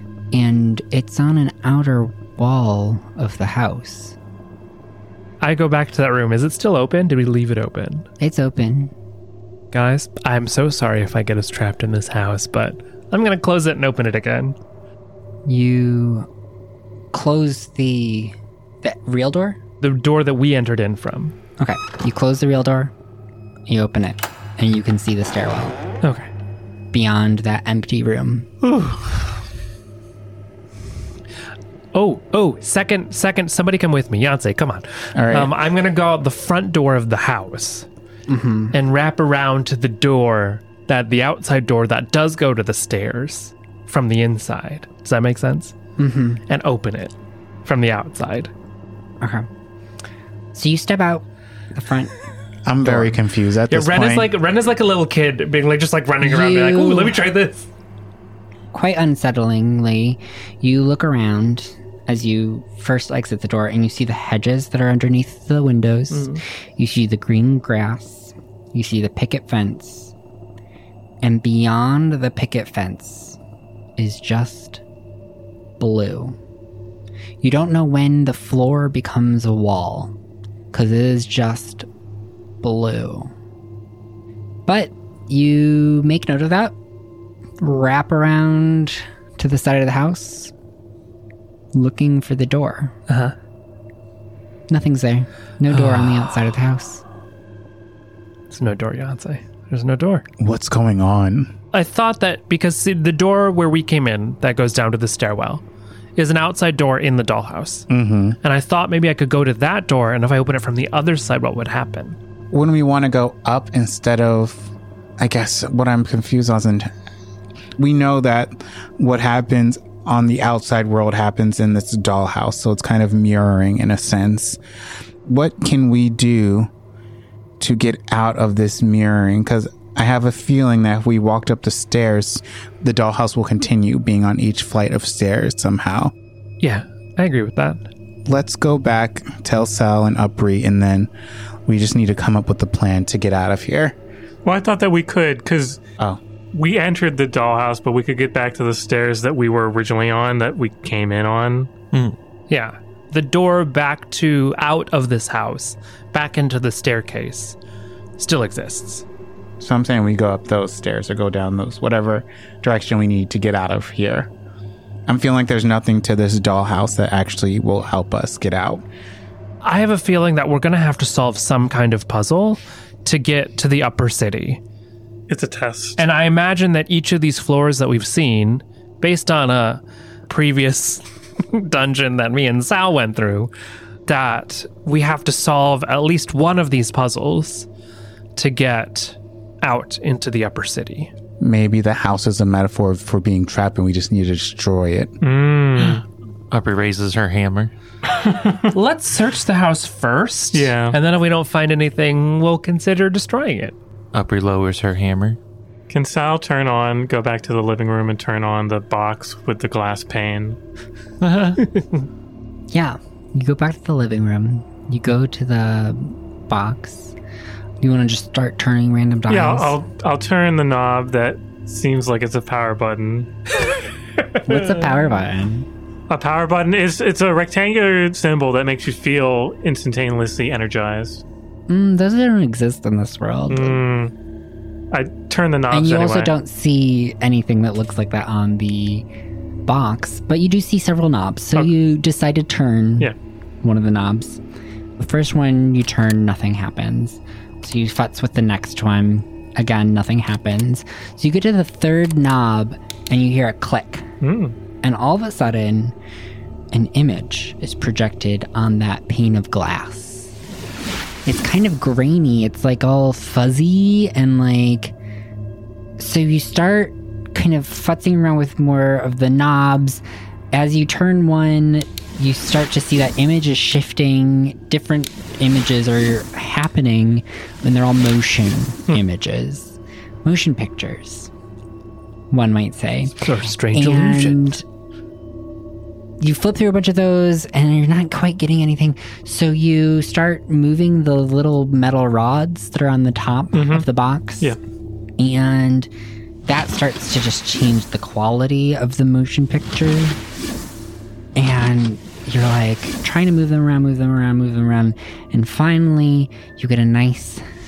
And it's on an outer wall of the house. I go back to that room. Is it still open? Did we leave it open? It's open. Guys, I'm so sorry if I get us trapped in this house, but I'm going to close it and open it again. You close the the real door? The door that we entered in from. Okay. You close the real door, you open it, and you can see the stairwell Okay. beyond that empty room. Oh, oh, second, second, somebody come with me. Yancey, come on. All right. Um, I'm going to go out the front door of the house Mm-hmm. and wrap around to the door that the outside door that does go to the stairs from the inside. Does that make sense? Mm-hmm. And open it from the outside. Okay. So you step out the front. I'm very confused at Yeah, this Ren point. is like Ren is like a little kid being like just like running around, being like, You- "Ooh, let me try this." Quite unsettlingly, you look around as you first exit the door and you see the hedges that are underneath the windows. You see the green grass. You see the picket fence. And beyond the picket fence is just blue. You don't know when the floor becomes a wall, because it is just blue. But you make note of that, wrap around to the side of the house, looking for the door. Uh huh. Nothing's there. No door on the outside of the house. There's no door, Yancey. There's no door. What's going on? I thought that because see, the door where we came in that goes down to the stairwell is an outside door in the dollhouse. Mm-hmm. And I thought maybe I could go to that door, and if I open it from the other side, what would happen? Wouldn't we want to go up instead of? I guess what I'm confused on is we know that what happens on the outside world happens in this dollhouse, so it's kind of mirroring in a sense. What can we do to get out of this mirroring? Because I have a feeling that if we walked up the stairs, the dollhouse will continue being on each flight of stairs somehow. Yeah, I agree with that. let's go back, tell Sal and Upri, and then we just need to come up with a plan to get out of here. Well, I thought that we could because Oh. we entered the dollhouse, but we could get back to the stairs that we were originally on, that we came in on. Yeah. The door back to out of this house, back into the staircase, still exists. So I'm saying we go up those stairs or go down those, whatever direction we need to get out of here. I'm feeling like there's nothing to this dollhouse that actually will help us get out. I have a feeling that we're going to have to solve some kind of puzzle to get to the upper city. It's a test. And I imagine that each of these floors that we've seen, based on a previous dungeon that me and Sal went through, that we have to solve at least one of these puzzles to get out into the upper city. Maybe the house is a metaphor for being trapped and we just need to destroy it. Upper raises her hammer. Let's search the house first. Yeah. And then if we don't find anything, we'll consider destroying it. Upper lowers her hammer. Can Sal turn on, go back to the living room and turn on the box with the glass pane? Yeah. You go back to the living room. You go to the box. You want to just start turning random dials? Yeah, I'll, I'll turn the knob that seems like it's a power button. What's a power button? A power button is it's a rectangular symbol that makes you feel instantaneously energized. Mm, those don't exist in this world. Mm. I turn the knobs and you anyway. also don't see anything that looks like that on the box, but you do see several knobs. So Okay. you decide to turn Yeah. one of the knobs. The first one you turn, nothing happens. So you futz with the next one. Again, nothing happens. So you get to the third knob and you hear a click. And all of a sudden, an image is projected on that pane of glass. It's kind of grainy. It's like all fuzzy and like. So you start kind of futzing around with more of the knobs. As you turn one, you start to see that image is shifting. Different images are happening, and they're all motion images, motion pictures, one might say Or strange illusion. and you flip through a bunch of those and you're not quite getting anything so you start moving the little metal rods that are on the top Mm-hmm. of the box Yeah. and that starts to just change the quality of the motion picture and you're like trying to move them around move them around move them around and finally you get a nice